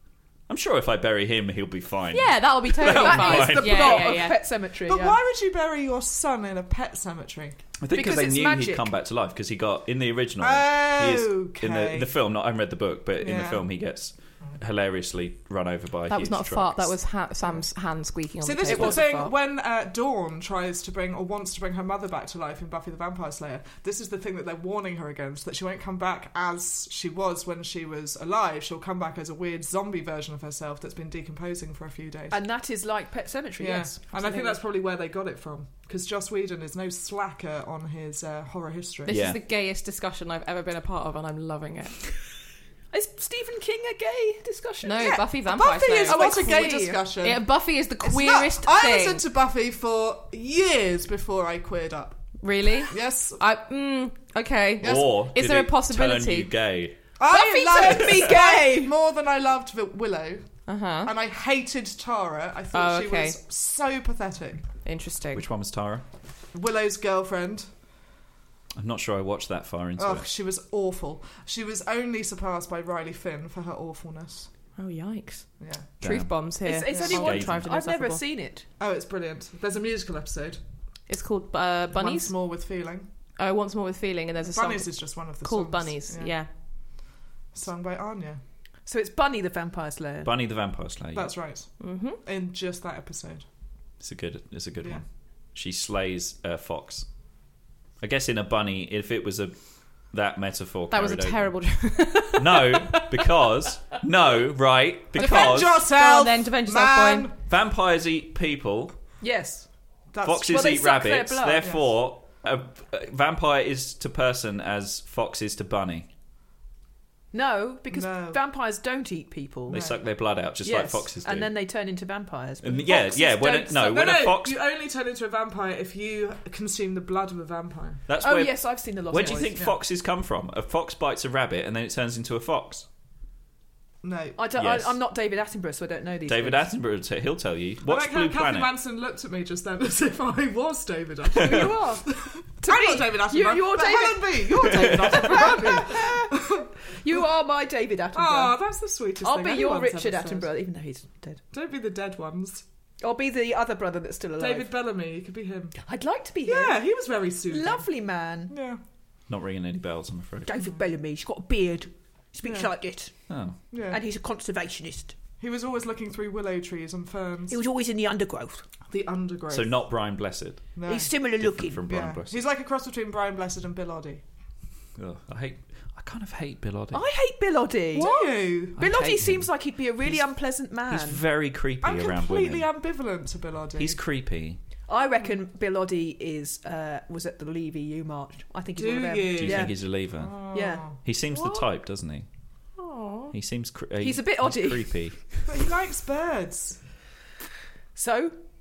I'm sure if I bury him, he'll be fine. yeah, that'll be totally That fine. is It's the yeah, plot yeah, of yeah. Pet Cemetery. But yeah. why would you bury your son in a pet cemetery? I think Because because they it's knew magic. he'd come back to life because he got in the original. he is- in Okay. the, the film, not I haven't read the book, but in the Yeah. film he gets hilariously run over by. a That was huge not a truck. fart. That was ha- Sam's hand squeaking on So the this is table. the was a thing fart. when uh, Dawn tries to bring or wants to bring her mother back to life in Buffy the Vampire Slayer. This is the thing that they're warning her against that she won't come back as she was when she was alive. She'll come back as a weird zombie version of herself that's been decomposing for a few days. And that is like Pet Cemetery. Yeah. Yes. and I think Absolutely. that's probably where they got it from because Joss Whedon is no slacker on his uh, horror history. This Yeah. is the gayest discussion I've ever been a part of, and I'm loving it. Is Stephen King a gay discussion? No, Yeah, Buffy Vampire Buffy is Slayer. Oh, not a it's gay queer. discussion. Yeah, Buffy is the It's queerest not- I thing. listened to Buffy for years before I queered up. Really? Yes, I mm, okay. Or is did there a it Turn you possibility? gay. I Buffy loved turned me gay. more than I loved Vi- Willow, Uh huh. and I hated Tara. I thought Oh, she okay. was so pathetic. Interesting. Which one was Tara? Willow's girlfriend. I'm not sure I watched that far Oh, into Ugh, it. she was awful. She was only surpassed by Riley Finn for her awfulness. Oh yikes! Yeah. Damn. Truth bombs here. It's, it's Yeah. only one. Gazing. I've never seen it. Oh, it's brilliant. There's a musical episode. It's called uh, Once Bunnies. more with feeling. Oh, once more with feeling, and there's a song Bunnies is just one of the called songs. Bunnies. Yeah. Sung by Anya. So it's Bunny the Vampire Slayer. Bunny the Vampire Slayer. That's right. Mm-hmm. In just that episode. It's a good. It's a good Yeah. one. She slays a fox. I guess in a bunny, if it was a that metaphor. That was a carried over- terrible. No, because no, right? Defend Because yourself! Go on then, defend yourself, man. Boyne. vampires eat people. Yes. That's Foxes Well, they eat suck their rabbits. blood, therefore, a, a vampire is to person as fox is to bunny. No, because No. vampires don't eat people. They suck their blood out just like foxes do. And then they turn into vampires. And yeah, foxes yeah. When don't it, no, suck- No, when no, a fox. you only turn into a vampire if you consume the blood of a vampire. That's oh where. yes, I've seen the Lost Where do you Boys. think yeah. foxes come from? A fox bites a rabbit and then it turns into a fox. No. I don't. Yes. I, I'm not David Attenborough, so I don't know these. David things. Attenborough, he'll tell you. I What's like how Blue Kathy Planet? Manson looked at me just then as if I was David Attenborough. You are. To I'm not me, David Attenborough. You, you're but David. Helen B, you're David Attenborough. You are my David Ah, Attenborough. that's the sweetest I'll thing be your anyone's Richard ever said. Attenborough, even though he's dead. Don't be the dead ones. I'll be the other brother that's still alive. David Bellamy, you could be him. I'd like to be him. Yeah, he was very soothing. Lovely man. Yeah, Not ringing any bells, I'm afraid. David Bellamy. He's got a beard. Speaks Yeah. like it. Oh. yeah. And he's a conservationist. He was always looking through willow trees and ferns. He was always in the undergrowth. the undergrowth. So not Brian Blessed. No. He's similar different looking. from Brian yeah. Blessed. He's like a cross between Brian Blessed and Bill Oddie. Ugh, I hate. I kind of hate Bill Oddie. I hate Bill Oddie. Do you? I Bill hate Oddie him. seems like he'd be a really He's- unpleasant man. He's very creepy I'm around completely women. ambivalent to Bill Oddie. He's creepy. I reckon Bill Oddie is uh, was at the Levy U March. I think he's Do one of them. you? Do you Yeah. think he's a lever? Oh. Yeah. He seems What? the type, doesn't he? He seems. Cre- uh, He's a bit Oddie. creepy. But he likes birds. So